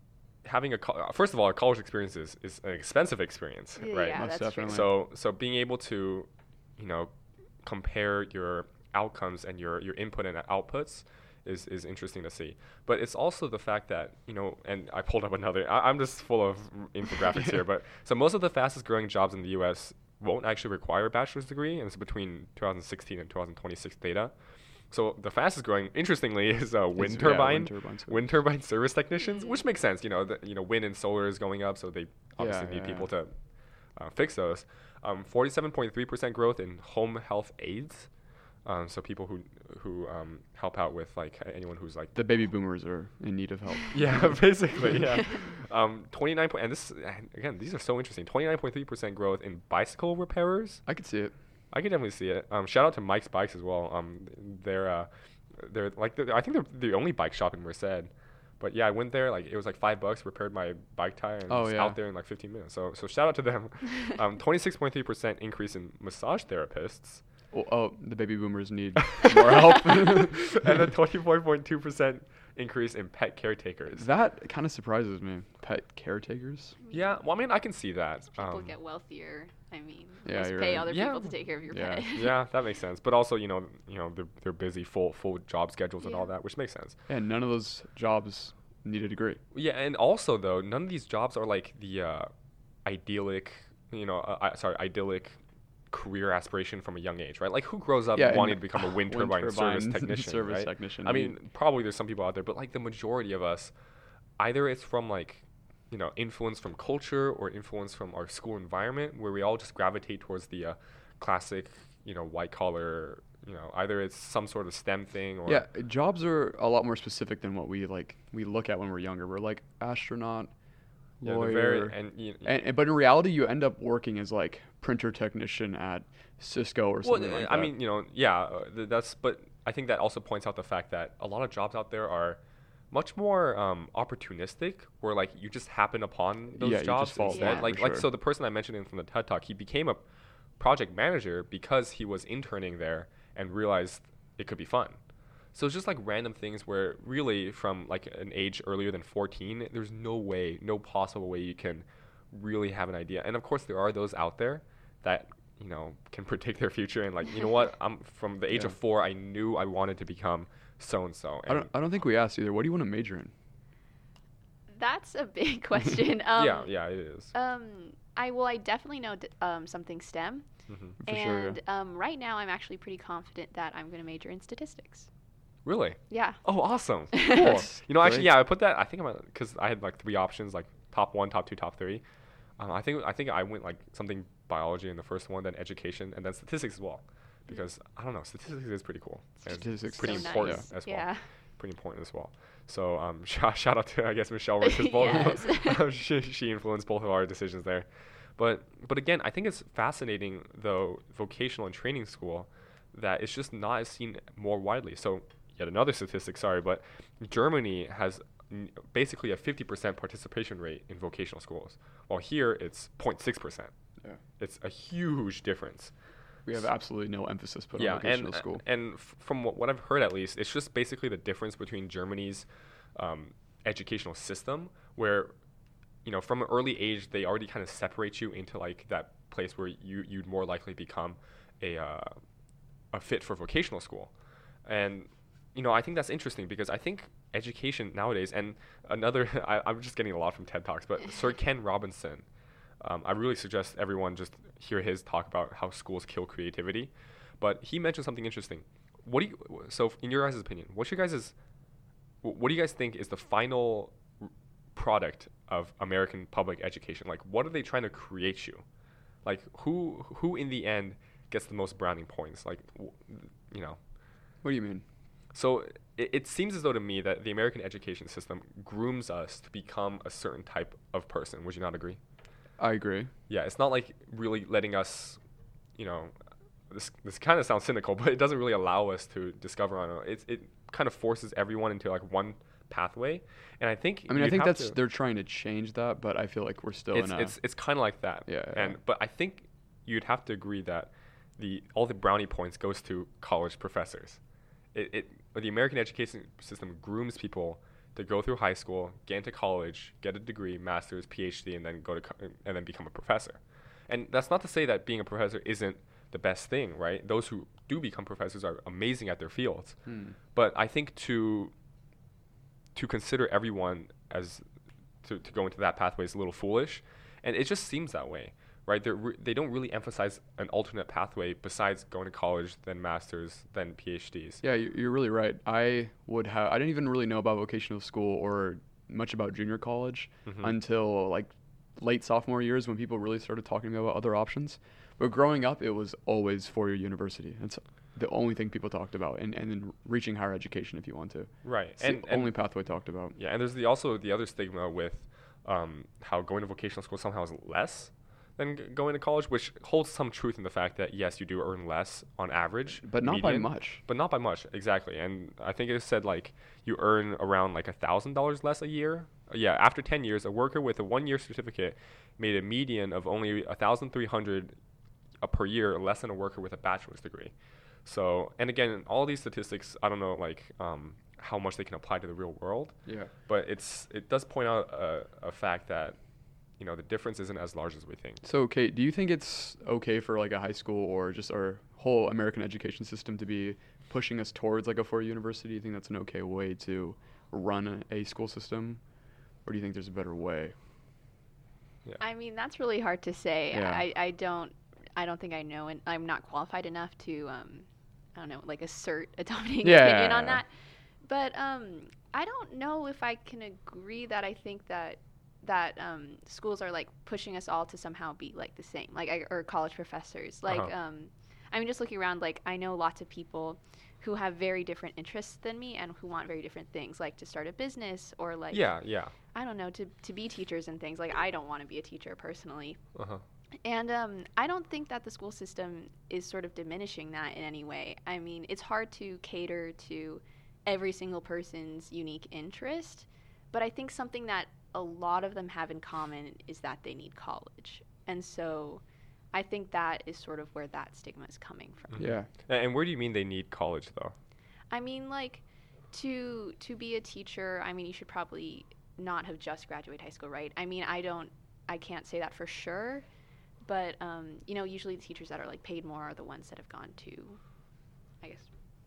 having a co- first of all a college experience is, is an expensive experience, Yeah, right? yeah, Most that's true. definitely. So so being able to, you know, compare your outcomes and your your input and outputs is is interesting to see. But it's also the fact that you know, and I pulled up another. I, I'm just full of infographics here, but so most of the fastest growing jobs in the U.S. won't actually require a bachelor's degree, and it's between 2016 and 2026 data. So the fastest growing, interestingly, is uh, wind It's- yeah, turbine, wind wind turbine service technicians, which makes sense. You know, the, you know, wind and solar is going up, so they obviously Yeah, need yeah, people yeah. to uh, fix those. Um, 47.3% growth in home health aides. Um, so people who who um, help out with like anyone who's like The baby boomers are in need of help. yeah basically yeah um, 29 point and this again these are so interesting 29.3% growth in bicycle repairers I could see it. I can definitely see it. Um, shout out to Mike's Bikes as well. Um, they're uh, they're like they're, I think they're the only bike shop in Merced. But yeah, I went there like it was like five bucks, repaired my bike tire, and Oh, was yeah. out there in like 15 minutes. So so shout out to them. um, 26.3 percent increase in massage therapists, Well, oh, the baby boomers need more help. and then 24.2 percent increase in pet caretakers. that kind of surprises me. Pet caretakers. yeah, well I mean I can see that. People Um, get wealthier. I mean, Yeah, just you're pay right. other Yeah. people to take care of your Yeah. pet. yeah, that makes sense. But also, you know, you know, they're, they're busy, full full job schedules and all that, which makes sense. And none of those jobs need a degree. Yeah, and also though, none of these jobs are like the uh, idyllic, you know, uh, sorry, idyllic career aspiration from a young age, right? Like who grows up Yeah, wanting to become a wind wind turbine, service technician? service right? technician, I mean, probably there's some people out there, but like the majority of us, either it's from like, you know, influence from culture or influence from our school environment, where we all just gravitate towards the uh, classic, you know, white collar. You know, either it's some sort of STEM thing or Yeah, jobs are a lot more specific than what we like. We look at when we're younger. We're like astronaut, yeah, lawyer, very and, and, you, and, but in reality, you end up working as like printer technician at Cisco or something well, like I that. mean, you know, yeah, uh, that's. But I think that also points out the fact that a lot of jobs out there are much more um, opportunistic, where like you just happen upon those Yeah, you just jobs fall instead. for Like it, like so the person I mentioned in from the TED Talk, he became a project manager because he was interning there and realized it could be fun. So it's just like random things where really from like an age earlier than 14, there's no way, no possible way you can really have an idea. And of course there are those out there that, you know, can predict their future and like, you know what, I'm from the age Yeah. of 4, I knew I wanted to become so and so. I don't. I don't think we asked either. What do you want to major in? That's a big question. Um, yeah, yeah, it is. Um, I well, I definitely know d- um, something STEM, mm-hmm. For sure, yeah. and um, right now I'm actually pretty confident that I'm going to major in statistics. Really? Yeah. Oh, awesome. Cool. You know, actually, yeah, I put that. I think I'm because I had like three options, like top one, top two, top three. Um, I think I think I went like something biology in the first one, then education, and then statistics as well, because I don't know, statistics is pretty cool. and Statistics pretty so important nice. as well. Yeah. Pretty important as well. So um, shout, shout out to I guess Michelle because both Yes. she, she influenced both of our decisions there. But but again, I think it's fascinating though vocational and training school that it's just not seen more widely. So yet another statistic, sorry, but Germany has n- basically a 50% participation rate in vocational schools, while here it's 0.6%. Yeah. It's a huge difference. We have absolutely no emphasis put yeah, on vocational and school. and f- from what, what I've heard at least, it's just basically the difference between Germany's um, educational system, where you know from an early age they already kind of separate you into like that place where you you'd more likely become a uh, a fit for vocational school, and you know I think that's interesting because I think education nowadays and another I, I'm just getting a lot from TED talks, but Sir Ken Robinson. Um, I really suggest everyone just hear his talk about how schools kill creativity. But he mentioned something interesting. What do you? So, in your guys' opinion, what's your guys' what do you guys think is the final product of American public education? Like, what are they trying to create you? Like, who who in the end gets the most browning points? Like, you know. What do you mean? So it, it seems as though to me that the American education system grooms us to become a certain type of person. Would you not agree? I agree. Yeah, it's not like really letting us, you know, this this kind of sounds cynical, but it doesn't really allow us to discover on our. It it kind of forces everyone into like one pathway, and I think I mean, I think that's to- they're trying to change that, but I feel like we're still it's in a. it's it's kind of like that. Yeah, And yeah. but I think you'd have to agree that the all the brownie points goes to college professors. It, it the American education system grooms people to go through high school, get into college, get a degree, master's, PhD, and then go to co- and then become a professor. And that's not to say that being a professor isn't the best thing, right? Those who do become professors are amazing at their fields. Hmm. But I think to to consider everyone as to, to go into that pathway is a little foolish, and it just seems that way, right? They re- they don't really emphasize an alternate pathway besides going to college, then masters, then PhDs. Yeah, you- you're really right. I would have. I didn't even really know about vocational school or much about junior college Mhm. until like late sophomore years when people really started talking to me about other options. But growing up, it was always four-year university. That's the only thing people talked about, and and then reaching higher education if you want to. Right, It's and, the and only pathway talked about. yeah, and there's the also the other stigma with um, how going to vocational school somehow is less than g- going to college, which holds some truth in the fact that yes, you do earn less on average, But not by much. but not by much exactly and i think it said like you earn around like a thousand dollars less a year yeah after 10 years a worker with a one year certificate made a median of only a thousand three hundred per year less than a worker with a bachelor's degree so and again all these statistics i don't know like um, how much they can apply to the real world Yeah. but it's it does point out a, a fact that you know the difference isn't as large as we think So, Kate, do you think it's okay for like a high school or just our whole American education system to be pushing us towards like a four-year university? Do you think that's an okay way to run a school system, or do you think there's a better way? yeah I mean, that's really hard to say. Yeah. I, I don't I don't think I know, and I'm not qualified enough to um, I don't know, like assert a dominating Yeah, opinion yeah, on yeah. that. But um, I don't know if I can agree that I think that that um, schools are like pushing us all to somehow be like the same, like I, or college professors. Like, Uh-huh. um, I mean, just looking around, like I know lots of people who have very different interests than me and who want very different things, like to start a business or like yeah yeah I don't know, to, to be teachers and things. Like, I don't want to be a teacher personally. uh-huh And um, I don't think that the school system is sort of diminishing that in any way. I mean, it's hard to cater to every single person's unique interest. But I think something that a lot of them have in common is that they need college. And so I think that is sort of where that stigma is coming from. Yeah. And where do you mean they need college though? I mean, like, to to be a teacher, I mean, you should probably not have just graduated high school, right? I mean, I don't, I can't say that for sure, but um, you know, usually the teachers that are like paid more are the ones that have gone to, I guess.